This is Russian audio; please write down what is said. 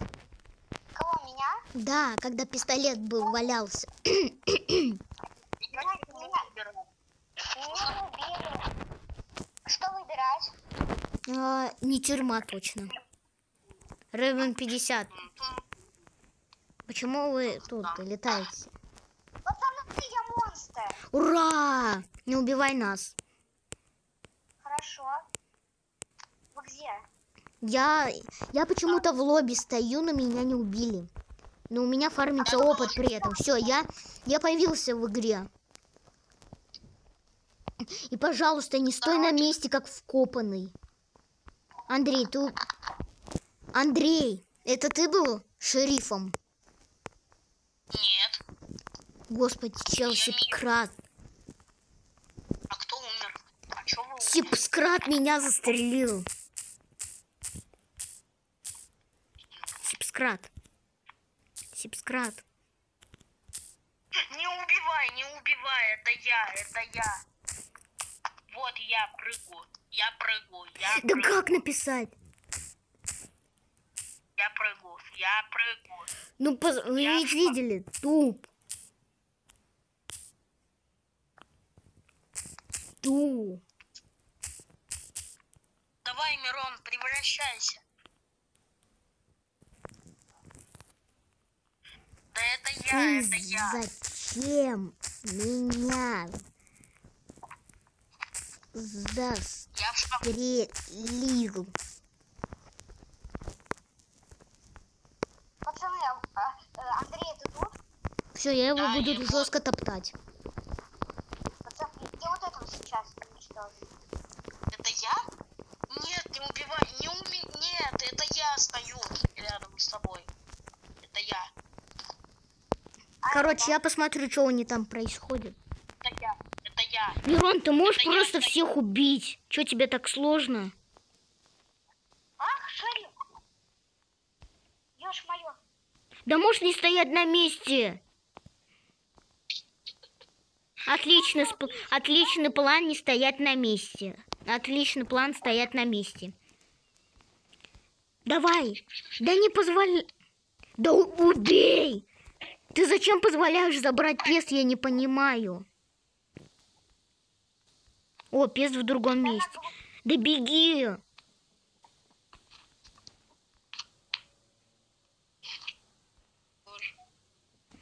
Да, когда пистолет был валялся. Что выбирать? А, не тюрьма точно. Ревен 50. М, Почему вы тут летаете? Потому что я монстр. Ура! Не убивай нас. Хорошо. Вы где? Я, я почему-то в лобби стою, но меня не убили. Но у меня фармится опыт при этом. Все, я, я появился в игре. И, пожалуйста, не стой на месте, как вкопанный. Андрей, ты... Андрей, это ты был шерифом? Нет. Господи, чел, Я не- Сипскрат. А кто умер? А чё вы умерли? Сипскрат меня застрелил. Сипскрат. Сипскрат. Не убивай, не убивай, это я, это я. Вот я прыгу, я прыгу, я Да прыгу, как написать? я прыгу, я прыгу. Ну, поз- вы Я ведь в- видели, туп. Ту. Давай, Мирон, превращайся. Да это я, Ты это я. зачем меня застрелил? Пацаны, а, а, Андрей, ты тут? Все, я его Да, буду я жестко топтать. Пацаны, где вот этого сейчас уничтожить? Это я? Нет, не убивай, не уми... Нет, это я стою рядом с тобой. Это я, А, Короче, я посмотрю, что у них там происходит. это я, это я. Мирон, ты можешь Это я просто стою. всех убить? Что тебе так сложно? Ах, шериф! Ешь мое. Да можешь не стоять на месте. Отличный, сп- отличный план не стоять на месте. Отличный план стоять на месте. Давай. Да не позволяй. Да убей. Ты зачем позволяешь забрать пес, я не понимаю. О, пес в другом месте. Да беги.